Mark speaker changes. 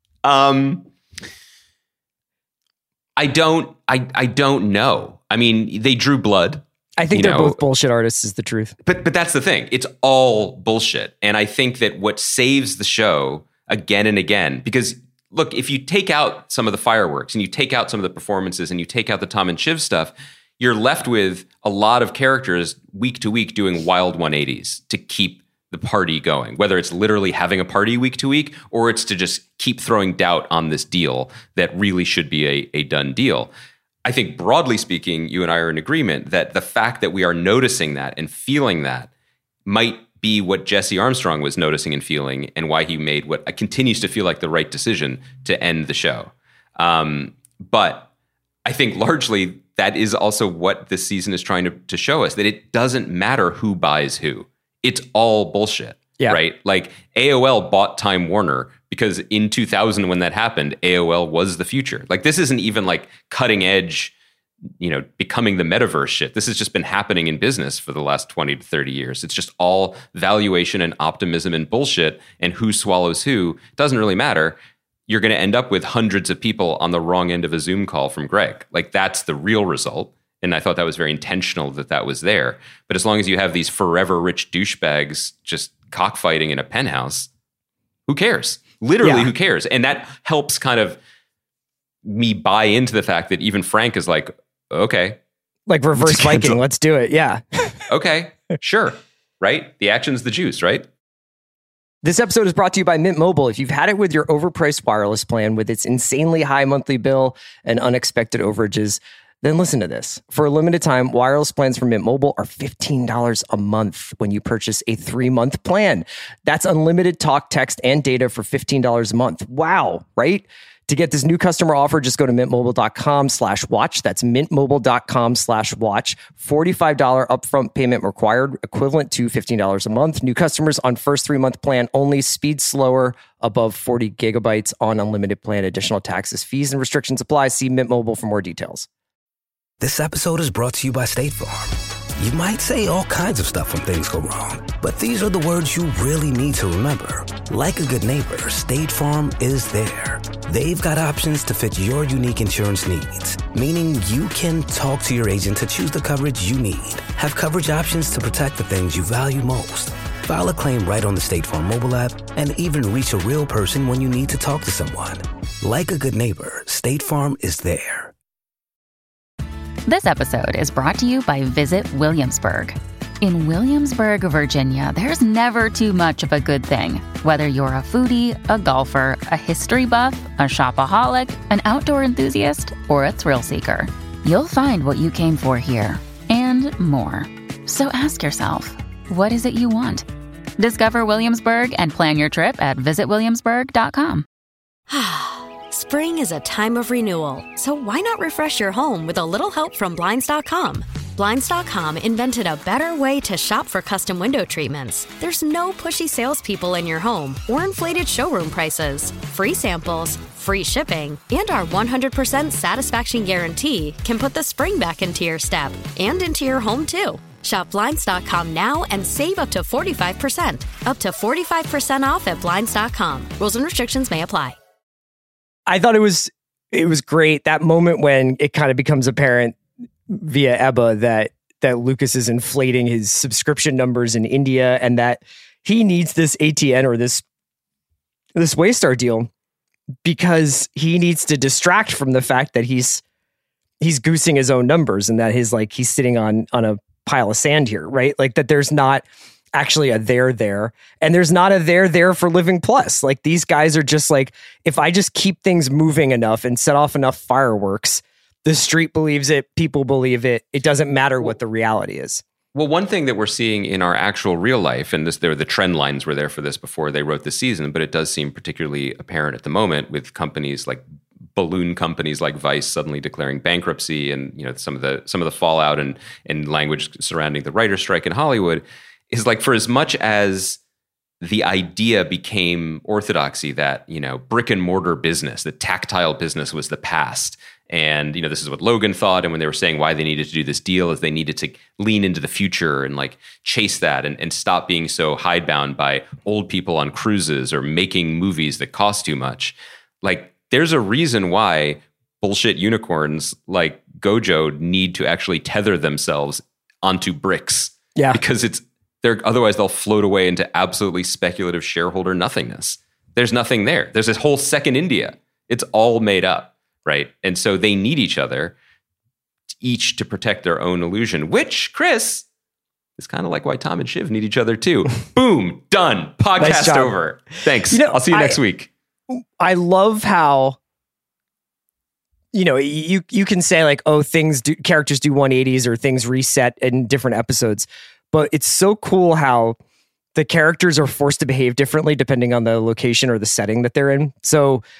Speaker 1: Um, I don't, I, I don't know. I mean, they drew blood,
Speaker 2: I think they're
Speaker 1: know-
Speaker 2: both bullshit artists. Is the truth?
Speaker 1: but but that's the thing. It's all bullshit, and I think that what saves the show again and again, because look, if you take out some of the fireworks and you take out some of the performances and you take out the Tom and Shiv stuff, you're left with a lot of characters week to week doing wild 180s to keep the party going, whether it's literally having a party week to week or it's to just keep throwing doubt on this deal that really should be a, a done deal. I think broadly speaking, you and I are in agreement that the fact that we are noticing that and feeling that might be what Jesse Armstrong was noticing and feeling, and why he made what continues to feel like the right decision to end the show. Um, but I think largely that is also what this season is trying to, to show us that it doesn't matter who buys who. It's all bullshit.
Speaker 2: Yeah.
Speaker 1: Right. Like AOL bought Time Warner because in 2000, when that happened, AOL was the future. Like this isn't even like cutting edge you know becoming the metaverse shit. This has just been happening in business for the last 20 to 30 years. It's just all valuation and optimism and bullshit and who swallows who doesn't really matter. You're going to end up with hundreds of people on the wrong end of a zoom call from greg. Like that's the real result and i thought that was very intentional that that was there. But as long as you have these forever rich douchebags just cockfighting in a penthouse who cares? Literally
Speaker 2: Yeah.
Speaker 1: who cares? And that helps kind of me buy into the fact that even frank is like okay
Speaker 2: Like reverse Viking. Let's do it. Yeah.
Speaker 1: okay, sure, right? The action's the juice, right?
Speaker 2: This episode is brought to you by Mint Mobile. If you've had it with your overpriced wireless plan with its insanely high monthly bill and unexpected overages, then listen to this. For a limited time, wireless plans from Mint Mobile are $15 a month when you purchase a three month plan. That's unlimited talk, text, and data for $15 a month. Wow, right? To get this new customer offer, just go to mintmobile.com slash watch. That's mintmobile.com slash watch. $45 upfront payment required, equivalent to $15 a month. New customers on first three month plan only. Speed slower, above 40 gigabytes on unlimited plan. Additional taxes, fees, and restrictions apply. See Mint Mobile for more details.
Speaker 3: This episode is brought to you by State Farm. You might say all kinds of stuff when things go wrong, but these are the words you really need to remember. Like a good neighbor, State Farm is there. They've got options to fit your unique insurance needs, meaning you can talk to your agent to choose the coverage you need, have coverage options to protect the things you value most. File a claim right on the State Farm mobile app and even reach a real person when you need to talk to someone. Like a good neighbor, State Farm is there.
Speaker 4: This episode is brought to you by Visit Williamsburg. In Williamsburg, Virginia, there's never too much of a good thing. Whether you're a foodie, a golfer, a history buff, a shopaholic, an outdoor enthusiast, or a thrill seeker, you'll find what you came for here and more. So ask yourself, what is it you want? Discover Williamsburg and plan your trip at visitwilliamsburg.com.
Speaker 5: Spring is a time of renewal, so why not refresh your home with a little help from Blinds.com? Blinds.com invented a better way to shop for custom window treatments. There's no pushy salespeople in your home or inflated showroom prices. Free samples, free shipping, and our 100% satisfaction guarantee can put the spring back into your step and into your home too. Shop Blinds.com now and save up to 45%. Up to 45% off at Blinds.com. Rules and restrictions may apply.
Speaker 2: I thought it was it was great that moment when it kind of becomes apparent via Ebba that that Lukas is inflating his subscription numbers in India and that he needs this ATN or this this Waystar deal because he needs to distract from the fact that he's he's goosing his own numbers and that his like he's sitting on on a pile of sand here, right? Like that there's not actually a there there and there's not a there there for living plus. Like these guys are just like if i just keep things moving enough and set off enough fireworks the street believes it people believe it it doesn't matter what the reality is.
Speaker 1: Well, one thing that we're seeing in our actual real life, and this, there the trend lines were there for this before they wrote the season, but it does seem particularly apparent at the moment with companies like balloon companies like Vice suddenly declaring bankruptcy, and you know some of the some of the fallout and and language surrounding the writer strike in Hollywood is like for as much as the idea became orthodoxy that you know brick and mortar business, the tactile business was the past, and you know this is what Logan thought. And when they were saying why they needed to do this deal, is they needed to lean into the future and like chase that and, and stop being so hidebound by old people on cruises or making movies that cost too much. Like there's a reason why bullshit unicorns like Gojo need to actually tether themselves onto bricks.
Speaker 2: Yeah.
Speaker 1: because it's they're otherwise they'll float away into absolutely speculative shareholder nothingness. There's nothing there. There's this whole second India. It's all made up, right? And so they need each other each to protect their own illusion, which Chris is kind of like why Tom and Shiv need each other too. Boom, done. Podcast
Speaker 2: Nice
Speaker 1: over. Thanks.
Speaker 2: You know,
Speaker 1: I'll see you
Speaker 2: I-
Speaker 1: next week.
Speaker 2: I love how you know you you can say like oh things do characters do 180s or things reset in different episodes but it's so cool how the characters are forced to behave differently depending on the location or the setting that they're in so